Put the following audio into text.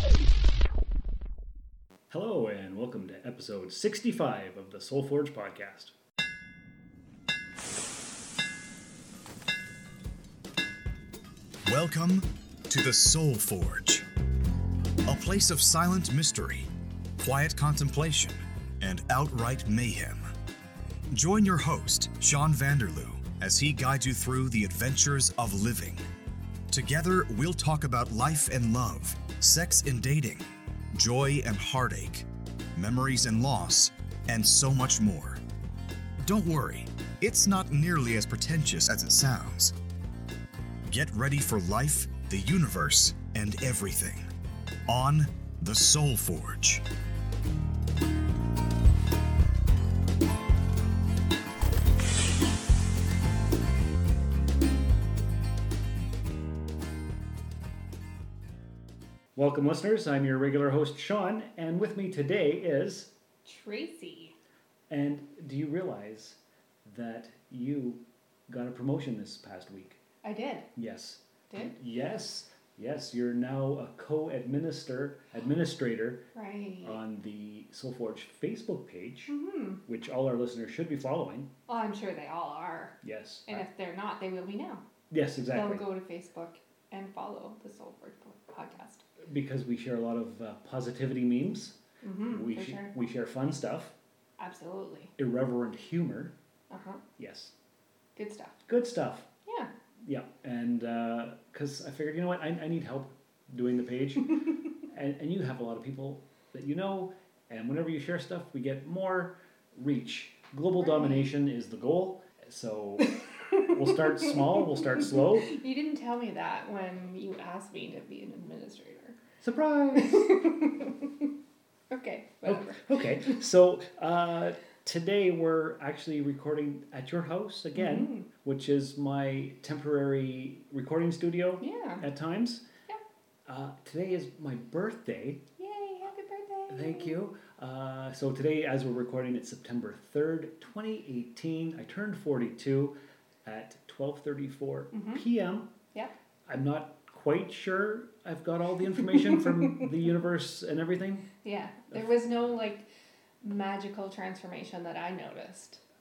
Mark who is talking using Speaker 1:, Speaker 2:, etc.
Speaker 1: Hello, and welcome to episode 65 of the Soul Forge podcast.
Speaker 2: Welcome to the Soul Forge, a place of silent mystery, quiet contemplation, and outright mayhem. Join your host, Sean Vanderloo, as he guides you through the adventures of living. Together, we'll talk about life and love, sex and dating, joy and heartache, memories and loss, and so much more. Don't worry, it's not nearly as pretentious as it sounds. Get ready for life, the universe, and everything on The Soul Forge.
Speaker 1: Welcome, listeners. I'm your regular host, Sean, and with me today is.
Speaker 3: Tracy.
Speaker 1: And do you realize that you got a promotion this past week?
Speaker 3: I did.
Speaker 1: Yes.
Speaker 3: Did?
Speaker 1: Yes. Yes, you're now a co administer administrator
Speaker 3: Right.
Speaker 1: on the Soul Forge Facebook page,
Speaker 3: Mm-hmm.
Speaker 1: which all our listeners should be following.
Speaker 3: well, Hmm. Oh, I'm sure they all are.
Speaker 1: Yes.
Speaker 3: And if they're not, they will be now.
Speaker 1: yes, exactly.
Speaker 3: They'll go to Facebook and follow the Soul Forge po- podcast.
Speaker 1: because we share a lot of uh, positivity memes. we,
Speaker 3: Mm-hmm, for
Speaker 1: sh-
Speaker 3: sure.
Speaker 1: we share fun stuff,
Speaker 3: Absolutely.
Speaker 1: irreverent humor.
Speaker 3: Uh huh.
Speaker 1: Yes,
Speaker 3: Good stuff.
Speaker 1: good stuff.
Speaker 3: Yeah.
Speaker 1: Yeah, and because I figured, you know what, I, I need help doing the page, and, and you have a lot of people that you know, and whenever you share stuff, we get more reach. Global domination is the goal, so we'll start small, we'll start slow.
Speaker 3: You didn't tell me that when you asked me to be an administrator.
Speaker 1: Surprise!
Speaker 3: Okay. Whatever.
Speaker 1: Okay, so uh, today we're actually recording at your house again,
Speaker 3: Mm-hmm.
Speaker 1: which is my temporary recording studio
Speaker 3: Yeah.
Speaker 1: at times.
Speaker 3: Yeah.
Speaker 1: Uh, today is my birthday.
Speaker 3: Yay! Happy birthday.
Speaker 1: Thank you. Uh, so today, as we're recording, it's September third, twenty eighteen. I turned forty-two at twelve
Speaker 3: Mm-hmm.
Speaker 1: p.m.
Speaker 3: Yep.
Speaker 1: I'm not quite sure I've got all the information from the universe and everything.
Speaker 3: Yeah. There was no like magical transformation that I noticed.